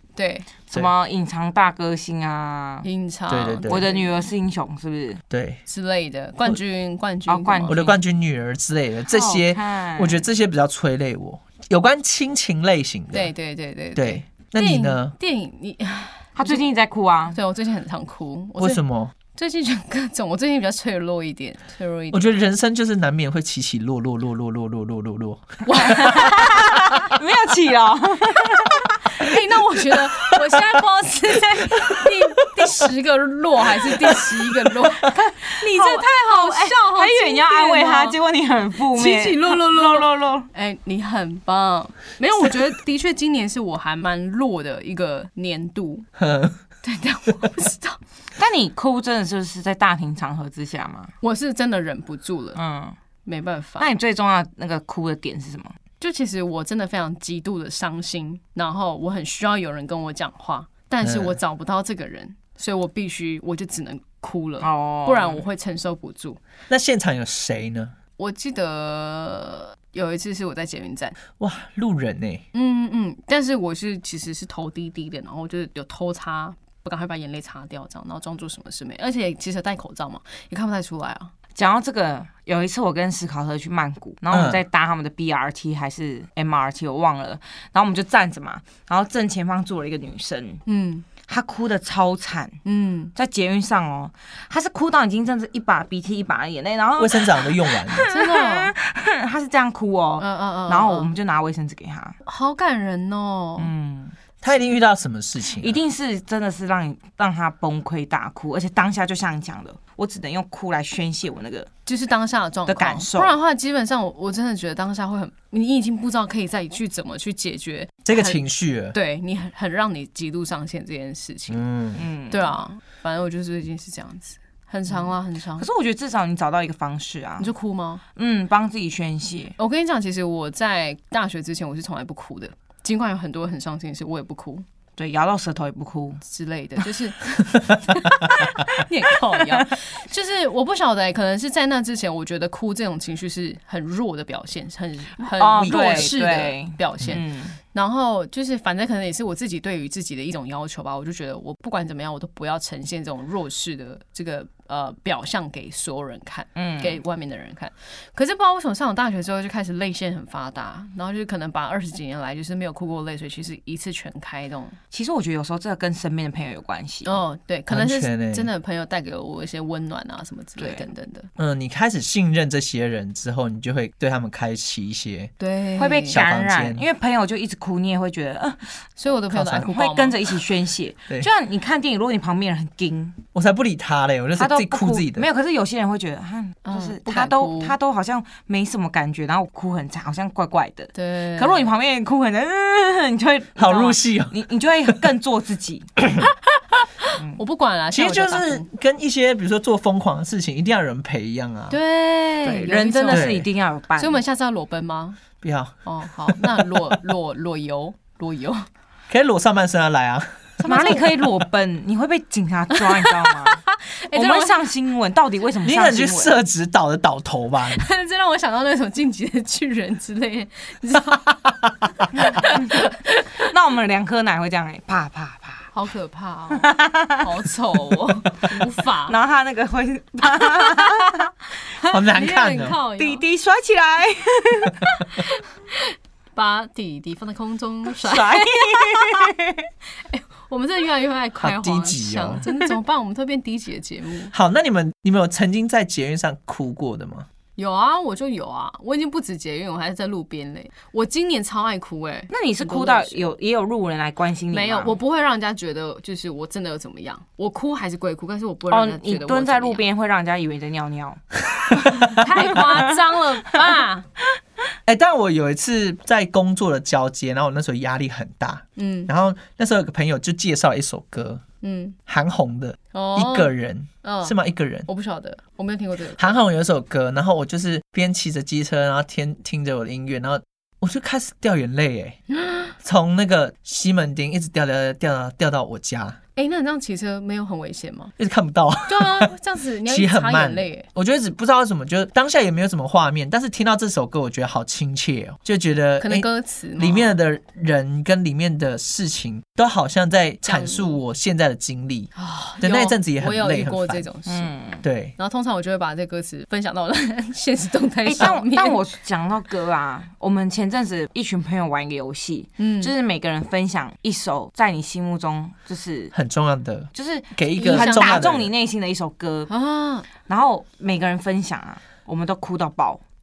对，什么隐藏大歌星啊，隐藏对对对我的女儿是英雄，是不是？对，之类的冠军冠军哦冠什么我的冠军女儿之类的这些好看，我觉得这些比较催泪我。有关亲情类型的，对对对对对。那你呢？？电影电影你 她最近一直在哭啊，对我最近很常哭，我为最什么？最近就各种，我最近比较脆弱一点，脆弱一我点。觉得人生就是难免会起起落落落落落落落落落。没有起哦，哎、那我觉得我现在不知道是在第 第十个落还是第十一个 落， 你这太好笑，好哎还以为你要安慰她，结就果你很负面，起起落落落落落落。哎、你很棒。没有，我觉得的确今年是我还蛮弱的一个年度，哼对，但我不知道，但你哭真的就是在大庭场合之下吗？我是真的忍不住了，嗯，没办法。那你最重要的那个哭的点是什么？就其实我真的非常极度的伤心，然后我很需要有人跟我讲话，但是我找不到这个人，所以我必须我就只能哭了，哦不然我会承受不住。那现场有谁呢？我记得有一次是我在捷运站，哇，路人呢、嗯嗯嗯，但是我是其实是头低低的，然后就是有偷擦，我赶快把眼泪擦掉，这样，然后装作什么事没，而且其实戴口罩嘛，也看不太出来啊。讲到这个，有一次我跟史考特去曼谷，然后我嗯们在搭他们的 BRT 还是 MRT，我忘了，然后我们就站着嘛，然后正前方坐了一个女生，嗯她哭的超惨，嗯，在捷运上哦，她是哭到已经真的是一把鼻涕一把眼泪，然后卫生纸我都用完了，真的哦，她是这样哭嗯哦，嗯嗯，然后我嗯们就拿卫生纸给她，好感人哦，嗯，他一定遇到什么事情啊、一定是真的是让你让她崩溃大哭，而且当下就像你讲的，我只能用哭来宣泄我那个，就是当下的状况的感受哦不然的话，基本上我我真的觉得当下会很，你已经不知道可以再去怎么去解决这个很情绪了。对你很很让你极度上线这件事情。嗯，嗯，对。啊，反正我就是最近是这样子，很长啦，很长可。是我觉得至少你找到一个方式啊你，就哭吗？嗯，帮自己宣泄。我跟你讲，其实我在大学之前我是从来不哭的，尽管有很多很伤心的事，我也不哭对，咬到舌头也不哭。之类 的，就是 念靠腰，就是我不晓得欸、可能是在那之前，我觉得哭这种情绪是很弱的表现，很很哦弱对势的对表现。嗯，然后就是，反正可能也是我自己对于自己的一种要求吧。我就觉得，我不管怎么样，我都不要呈现这种弱势的这个呃表象给所有人看，嗯给外面的人看。可是不知道为什么上了大学之后就开始泪腺很发达，然后就是可能把二十几年来就是没有哭过泪水，其实一次全开这种。其实我觉得有时候这个跟身边的朋友有关系。哦，对，可能是完全欸真的朋友带给了我一些温暖啊什么之类对等等的，嗯，你开始信任这些人之后，你就会对他们开启一些。对，会被小感房染，间因为朋友就一直哭，你也会觉得，嗯、所以我的朋友都爱靠哭包会吗跟着一起宣泄。对就像你看电影，如果你旁边人很惊，我才不理他嘞，我就是他自都己不哭自己的。没有，可是有些人会觉得，哈、嗯就是不他敢都哭他都好像没什么感觉，然后哭很惨，好像怪怪的。对，可如果你旁边人哭很惨，嗯，你就会好入，戏 哦。你知道吗你你就会更做自己。我不管啦，其实就像我大是姑跟一些比如说做疯狂的事情，一定要有人陪一样啊。，对有一人真的种是一定要有伴。所以我们下次要裸奔吗？不要，哦，好，那裸 裸裸游，裸游，可以裸上半身啊来 啊。哪 里可以裸奔？你会被警察抓，你知道吗？我哎这们让会我上新闻，到底为什么你上可能去新闻？射指导的导头吧， 这让我想到那种晋级的巨人之类的，你知道吗，那我们两颗奶会这样哎、啪啪啪，好可怕哦， 好丑 哦，无法，然后它那个会 好难看你很哦。靠滴腰，滴甩起 来，把弟弟放在空中甩。 甩。我们真的越来越爱开好低黄级哦腔，真的怎么办？我们特别低级的节目。 好，那你们你们有曾经在捷运上哭过的吗？有啊，我就有啊，我已经不止捷运，我还在路边嘞。我今年超爱哭哎、那你是哭到有也有路人来关心你吗没有，我不会让人家觉得就是我真的有怎么样，我哭还是鬼哭，但是我不会让哦人家，觉你得我蹲在怎么路样边会让人家以为你在尿尿。太夸张了 吧？哎、但我有一次在工作的交接，然后我那时候压力很大，嗯然后那时候有个朋友就介绍了一首歌，嗯，韩红的哦《一个人》，嗯是吗？一个人。我不晓得，我没有听过这个。韩红有一首歌，然后我就是边骑着机车，然后听听着我的音乐，然后我就开始掉眼泪，哎， 从那个西门町一直掉掉掉掉到掉到我家，哎、那你这样骑车没有很危险吗？一直看不到， 对啊，这样子你要一骑直很擦慢眼泪、欸。。我觉得只不知道为什么，就是当下也没有什么画面，但是听到这首歌，我觉得好亲切哦，就觉得可能哎歌词嘛里面的人跟里面的事情都好像在阐述我现在的经历。啊，对有那一阵子也很我有累遇很过烦这种事。嗯，对，然后通常我就会把这歌词分享到我的 现实动态哎、但上我面。但我讲到歌啊，我们前阵子一群朋友玩一个游戏，嗯就是每个人分享一首在你心目中就是很重要的，就是给一个很很重要打的中你人内心的一首歌，啊，然后每个人分享啊，我们都哭到爆，